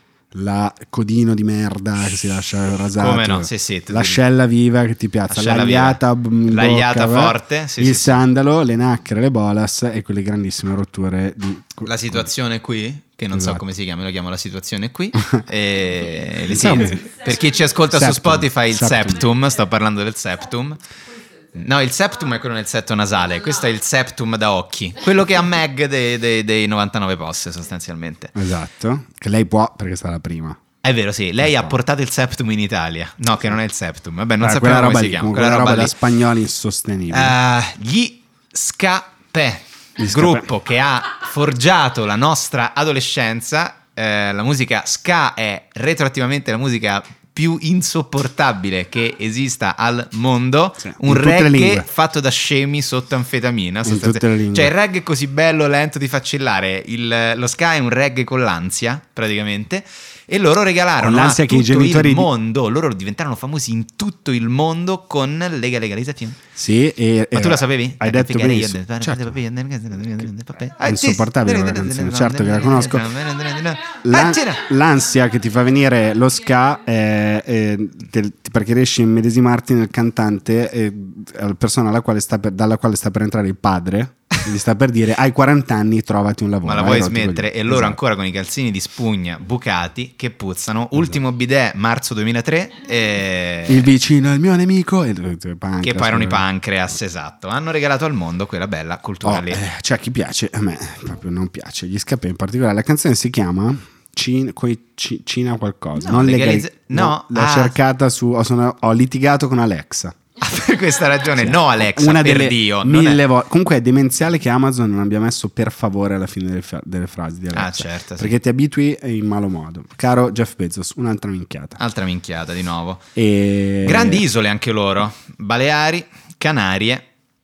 la codino di merda che si lascia rasare Come no, sì, sì, tu- l'ascella viva che ti piazza Ascella l'agliata viva. in bocca, L'agliata eh, forte, sì, il sì, sì. sandalo le nacchere le bolas e quelle grandissime rotture di La situazione qui, che non Esatto. so come si chiama, lo chiamo la situazione qui. e, sì, Saptum. per chi ci ascolta su Septum. Spotify, il Septum. septum. sto parlando del septum. No, il septum è quello nel setto nasale, questo è il septum da occhi, quello che ha Meg dei, dei- dei 99 posse sostanzialmente. esatto che lei può perché è stata la prima È vero, sì, lei ha portato il septum in Italia. No, che non è il septum, vabbè, non Ah, sappiamo come roba si lì, chiama. comunque, quella roba da lì. spagnoli insostenibile Eh, gli Scapè, il gruppo che ha forgiato la nostra adolescenza. Eh, la musica ska è retroattivamente la musica più insopportabile che esista al mondo. Sì, in Un tutte le reggae lingue. fatto da scemi sotto anfetamina. sostanzialmente. tutte le lingue. Cioè, il reggae è così bello, lento di faccillare. Il- lo ska è un reggae con l'ansia, praticamente. E loro regalarono Con l'ansia a che i tutto genitori il di- mondo. Loro diventarono famosi in tutto il mondo con Lega Legalizzazione. sì e, Ma e- tu la sapevi? Perché hai detto io ho benissimo detto, certo. Ah, È sì, sì. insopportabile quella canzone, certo che la conosco. La- Ah, c'era. l'ansia che ti fa venire lo ska è- è del- perché riesci a immedesimarti nel cantante eh, alla persona alla quale sta per- dalla quale sta per entrare il padre gli sta per dire hai 40 anni trovati un lavoro Ma la hai vuoi rotto i smettere? coglioni." E loro Esatto. ancora con i calzini di spugna bucati che puzzano. Ultimo bidet marzo 2003. eh, il vicino è il mio nemico e, eh, Che poi erano i pancreas, esatto. Hanno regalato al mondo quella bella cultura Oh, lì. eh, c'è chi piace, a me proprio non piace. Gli scappa in particolare. La canzone si chiama Cin- coi- Ci- Cina qualcosa. No, non legali- legalizza- no, l'ho ah. cercata su. Ho, sono- ho litigato con Alexa. Ah, per questa ragione, no, Alexa, Una per delle Dio. non è- mille volte. Comunque è demenziale che Amazon non abbia messo per favore alla fine delle, fra- delle frasi di Alexa. Ah, certo, sì. Perché ti abitui in malo modo. Caro Jeff Bezos, un'altra minchiata. Altra minchiata di nuovo. E- Ah. Grandi isole anche loro, Baleari, Canarie,